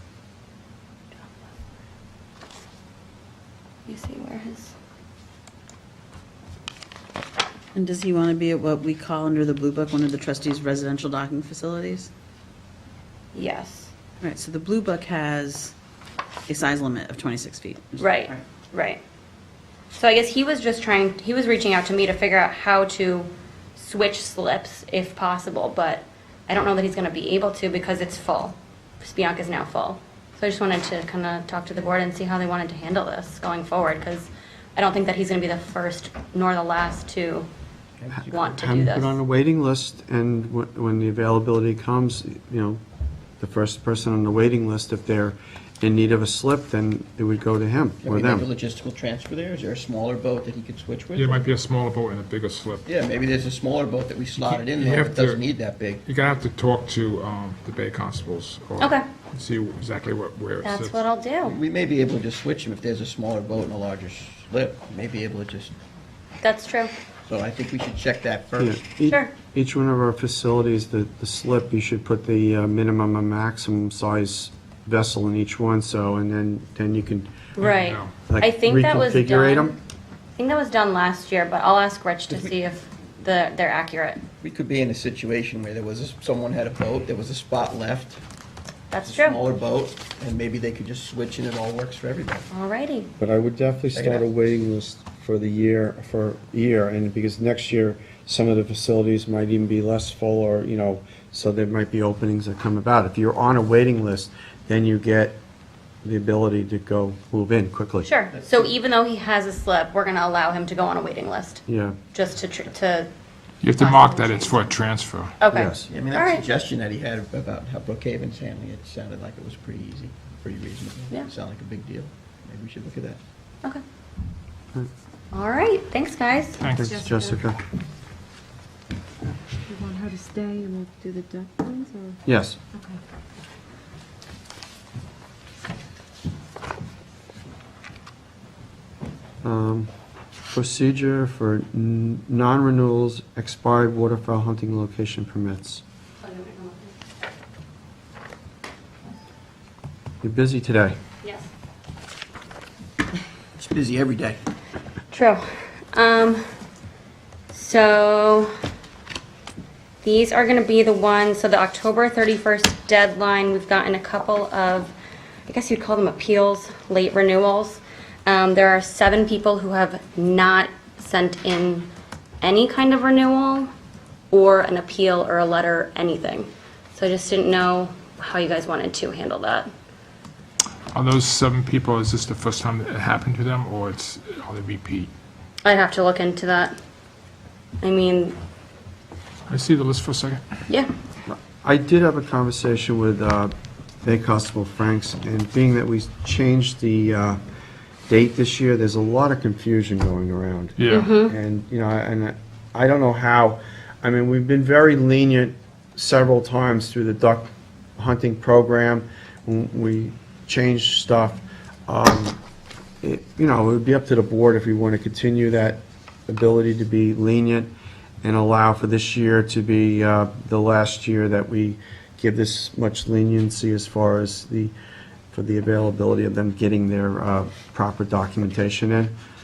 You see where his, And does he want to be at what we call under the Blue Book, one of the trustees' residential docking facilities? yes, All right, so the Blue Book has a size limit of 26 feet. right, right. So I guess he was just trying, he was reaching out to me to figure out how to switch slips if possible, but I don't know that he's gonna be able to because it's full. Spionk is now full. So I just wanted to kind of talk to the board and see how they wanted to handle this going forward, because I don't think that he's gonna be the first nor the last to want to do I'm this. put on a waiting list, and wh- when the availability comes, you know, the first person on the waiting list, if they're in need of a slip, then it would go to him Can or we make a them. logistical transfer there? Is there a smaller boat that he could switch with? Yeah, it might be a smaller boat and a bigger slip. Yeah, maybe there's a smaller boat that we slotted in you there have that doesn't to- need that big. You're gonna have to talk to um, the Bay Constables. or Okay. See exactly what- where it sits. That's what I'll do. We may be able to just switch them if there's a smaller boat and a larger slip. We May be able to just, That's true. so I think we should check that Yeah. first. E- Sure. Each one of our facilities, the, the slip, you should put the uh, minimum and maximum size vessel in each one, so, and then, then you can, Right. know. like, I think that was reconfigurate done. 'em? I think that was done last year, but I'll ask Rich to see if the, they're accurate. We could be in a situation where there was, a- someone had a boat, there was a spot left, That's smaller true. boat, and maybe they could just switch and it all works for everybody. Alrighty. But I would definitely Take it start a out. waiting list for the year, for year, and because next year, some of the facilities might even be less full, or, you know, so there might be openings that come about. If you're on a waiting list, then you get the ability to go move in quickly. Sure. So even though he has a slip, we're gonna allow him to go on a waiting list, Yeah, just to, tr- to, You have to mark that it's for a transfer. okay. yes. I mean, All that right. suggestion that he had about how Brookhaven's handling it sounded like it was pretty easy, pretty reasonable. Yeah. It Sounded like a big deal. Maybe we should look at that. Okay. Alright, thanks, guys. Thanks. Thanks, Jessica. You want her to stay and we'll do the duck things, or? Yes. Okay. Um, Procedure for n- non-renewals, expired waterfowl hunting location permits. You're busy today. Yes. It's busy every day. True. Um, so these are gonna be the ones, so the October thirty-first deadline, we've gotten a couple of, I guess you'd call them appeals, late renewals. Um, there are seven people who have not sent in any kind of renewal or an appeal or a letter, anything. So I just didn't know how you guys wanted to handle that. Are those seven people, is this the first time that it happened to them, or it's, are they repeat? I'd have to look into that. I mean, Can I see the list for a second? yeah, I did have a conversation with uh, Bay Constable Franks, and being that we changed the uh, date this year, there's a lot of confusion going around. Yeah. And, you know, and I don't know how, I mean, we've been very lenient several times through the duck hunting program. We changed stuff. Um, it- You know, it would be up to the board if we want to continue that ability to be lenient and allow for this year to be uh, the last year that we give this much leniency as far as the, for the availability of them getting their uh, proper documentation in.